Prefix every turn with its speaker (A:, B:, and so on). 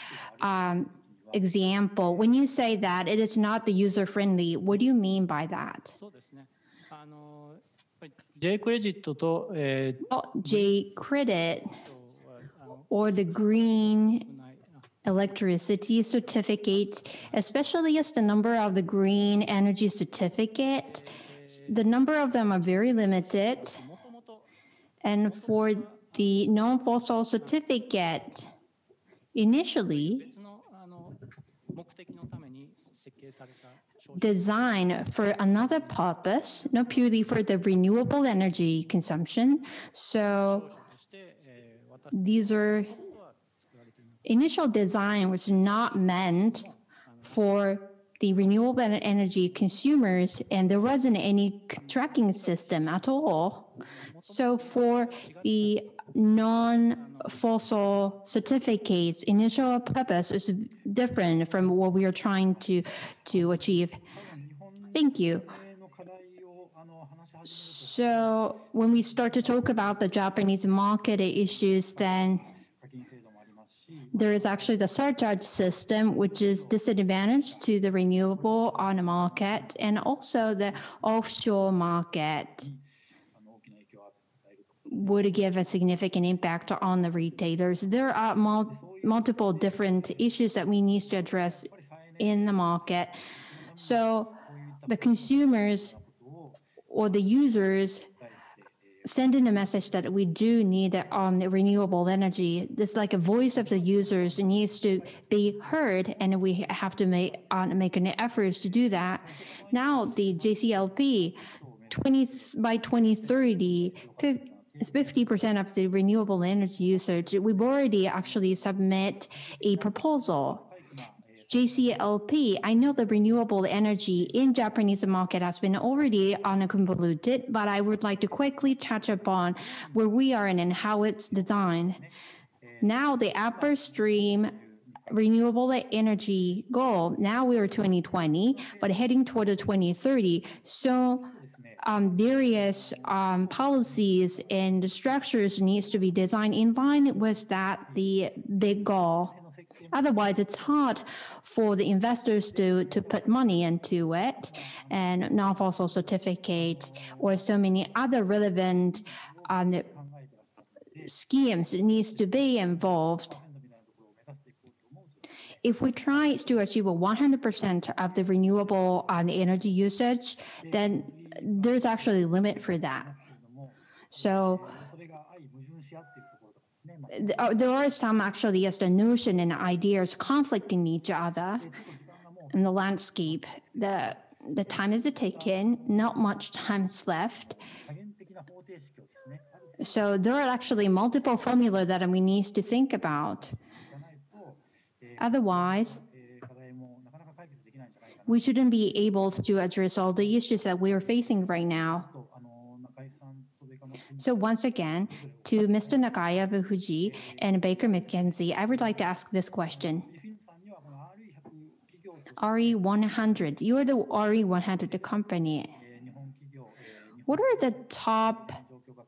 A: um, example, when you say that it is not the user friendly, what do you mean by that?
B: Uh, J credit と、えー、
A: J credit or the green electricity certificates, especially as the number of the green energy certificate, the number of them are very limited. And for the non-fossil certificate, initially, designed for another purpose, not purely for the renewable energy consumption. So these are initial design was not meant for the renewable energy consumers and there wasn't any tracking system at all. So for the non-fossil certificates initial purpose is different from what we are trying to to achieve. Thank you. So when we start to talk about the Japanese market issues, then there is actually the surcharge system, which is disadvantage to the renewable on the market, and also the offshore market would give a significant impact on the retailers. There are mul- multiple different issues that we need to address in the market. So the consumers or the users sending a message that we do need um, renewable energy. It's like a voice of the users needs to be heard, and we have to make uh, make an effort to do that. Now the JCLP, 20 by 2030, 50% of the renewable energy usage, we've already actually submit a proposal. JCLP, I know the renewable energy in Japanese market has been already unconvoluted, but I would like to quickly touch upon where we are and how it's designed. Now the upper stream renewable energy goal, now we are 2020, but heading toward the 2030. So um, various um, policies and structures needs to be designed in line with that the big goal. Otherwise, it's hard for the investors to, to put money into it and non-fossil certificate or so many other relevant um, schemes needs to be involved. If we try to achieve a 100% of the renewable um, energy usage, then there's actually a limit for that. So uh, there are some actually as the notion and ideas conflicting each other in the landscape. The the time is taken, not much time's left. So there are actually multiple formula that we need to think about. Otherwise, we shouldn't be able to address all the issues that we are facing right now. So once again, to Mr. Nakaya Fuji and Baker McKenzie, I would like to ask this question. RE100, you are the RE100 company. What are the top